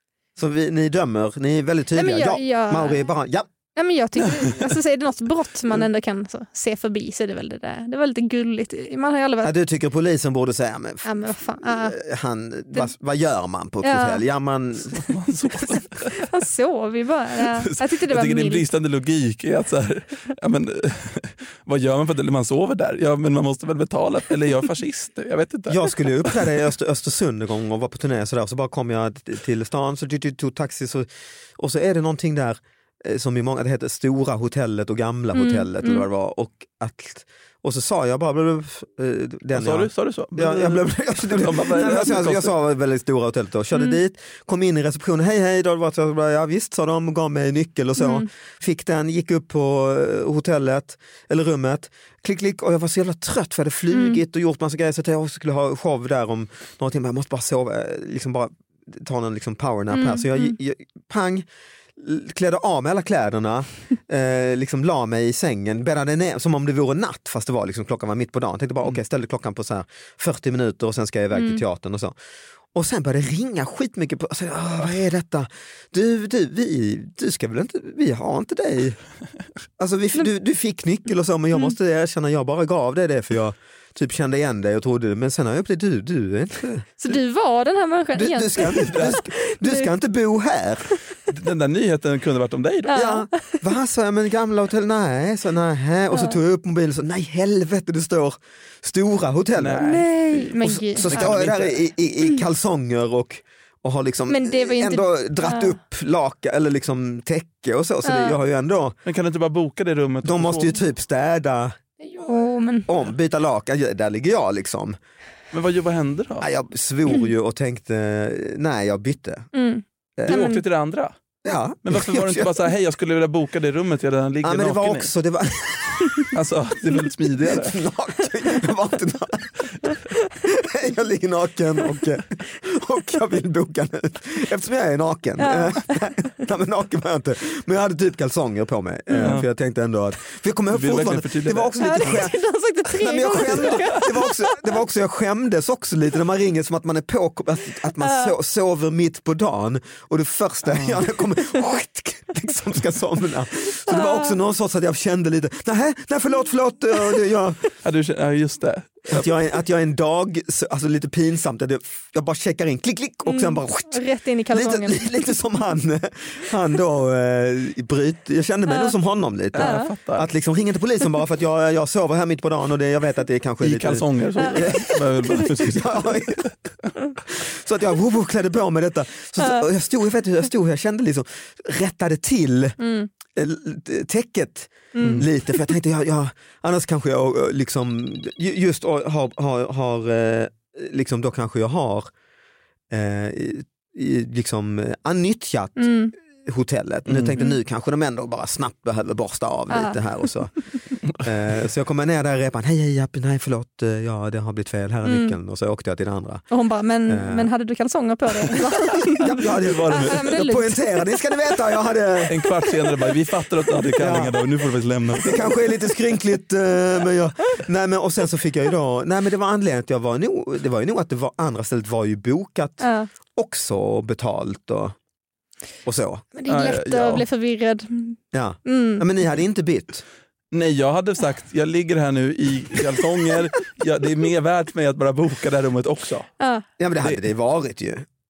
Så vi, ni dömer, ni är väldigt Nej, tydliga. men jag, ja, jag, Mauri är bara, ja, Nej, men jag tycker, alltså, så är det något brott man ändå kan så, se förbi så är det väl det där. Det var lite gulligt. Man har ju aldrig ja, varit... du tycker polisen borde säga, men, f- Ja, men vad fan. Ah, Ja. han, vad, vad gör man på ett Ja. hotell? Ja, man, Man så- Han sov ju bara. Ja. Jag tyckte det jag var tycker det är en milt. bristande logik i att så här, ja, men, vad gör man för att man sover där? Ja men man måste väl betala, eller jag är fascist nu, jag vet inte. jag skulle ju uppträda i Öster, Östersund en gång och var på turné så, där, så bara kom jag t- till stan, så t- t- tog taxi så, och så är det någonting där eh, som i många, det heter Stora hotellet och Gamla Mm, hotellet eller vad det var. Och, att, och så sa jag bara, blub, blub, eh, den Sa jag, du, sa du så? Ja, jag, blev, jag, blev, Ja, jag, men vad är det här för jag, alltså, jag konstigt? sa väldigt stora hotellet då, körde Mm. dit, kom in i receptionen, hej hej, då var jag bara, ja visst sa de, gav mig nyckel och så. Mm. Fick den, gick upp på eh, hotellet, eller rummet, klick klick och jag var så jävla trött för jag hade Mm. flugit och gjort massa grejer så att jag också skulle ha show där om några timmar, jag måste bara sova, eh, liksom bara ta en liksom powernap här. Mm, Så jag, mm. jag pang, l- klädde av mig alla kläderna, eh, liksom la mig i sängen, bäddade ner som om det vore natt fast det var liksom, klockan var mitt på dagen. Tänkte bara okej, ställde klockan på så här 40 minuter och sen ska jag iväg till teatern och så. Och sen började det ringa skitmycket på, så, jag, "Åh, vad är detta? Du, du, vi, du ska väl inte, vi har inte dig. Alltså vi, du, du fick nyckel och så men jag måste erkänna, jag bara gav dig det för jag typ kände igen dig och trodde, men sen har jag upptäckt du, du är inte, Så du var den här människan du, du, egentligen? ska, inte- du, ska, du ska inte bo här. Den där nyheten kunde varit om dig då. Ja. Va, sa jag, men gamla hotell, nej, så nej. Och så Ja. tog jag upp mobilen och så, nej helvete det står stora hotellet. Nej. Nej, men Och så, gud. Mm. så kan står man jag där inte. i, i, i kalsonger och, och har liksom Men det var ju inte- ändå dratt Ja. upp laka eller liksom täcke och så. så det, Ja. jag har ju ändå, Men kan du inte bara boka det rummet? de måste ju typ städa Jo, men om, byta lakan, Ja, där ligger jag liksom. Men vad, vad hände då? Nej, jag svor ju och tänkte, nej jag bytte. mm. Eh, Du Nej, men- åkte till det andra. Ja. Men varför var det inte bara så här, hej jag skulle vilja boka det rummet jag redan ligger Ja, men det var naken också, det var, i. Alltså det är väldigt smidigare. naken. Jag, var inte naken. jag ligger naken och, eh, och jag vill boka nu. Eftersom jag är naken. Ja. Eh, Nej, men naken var jag inte. Men jag hade typ kalsonger på mig. eh, Mm. För jag tänkte ändå att, för jag kommer ihåg Vill verkligen fortfarande, förtydliga det var det. också ja, det, lite du skämt. har sagt det tre Nej, men jag, gånger. skämde. det, var också, det var också, jag skämdes också lite när man ringer som att man är på, att, att man so, sover mitt på dagen och det första jag gör när jag kommer liksom ska somna. Så det var också någon sorts att jag kände lite, nej, nej förlåt, förlåt, eh, det, jag, Ja, du, känner- ja just det. att, jag, är- att jag är en dag, så- alltså lite pinsamt, att jag, jag bara checkar in, klick, klick och sen Mm. bara Rätt in i Lite, kalsongen. lite som han, eh, han då, eh, bryt, jag kände mig nog som honom lite. Ja, jag fattar. Att liksom ringa till polisen bara för att jag, jag sover här mitt på dagen och det, jag vet att det är kanske I lite... kalsonger. Så. Men jag vill bara- precis. Ja. så att jag wo, wo, klädde på mig detta. Så, så, och jag stod, jag vet hur jag stod, jag kände liksom, rättade till eh, l- täcket lite för jag tänkte, jag, jag, annars kanske jag eh, liksom, ju- just har, har, har, har eh, liksom då kanske jag har eh, i- i- liksom eh, annyttjat Mm. hotellet. Nu tänkte nu kanske de ändå bara snabbt behöver borsta av Ja. lite här och så. Eh, så jag kommer ner där i repan, hej hej, japp, nej förlåt, eh, ja det har blivit fel, här är Mm. nyckeln. Och så åkte jag till det andra. Och hon bara, men, Eh. men hade du kalsonger på dig? Japp, ja, det var Ah, Ja, det. ja, men det är jag lugnt. poängterade, det ska ni veta, jag hade, En kvart senare bara, vi fattar att du hade kallingar då, nu får du faktiskt lämna. det kanske är lite skrynkligt. eh, Men jag, nej, men, och sen så fick jag ju då, nej men det var anledningen att jag var nog, det var ju nog att det var, andra stället var ju bokat Ja. också och betalt och, och så. Men det är Ja, lätt ja. att bli förvirrad. Ja. Mm. Ja, men ni hade inte bytt? Nej jag hade sagt, jag ligger här nu i kalsonger, ja, det är mer värt mig att bara boka det här rummet också. Ja. Ja men det hade det varit ju.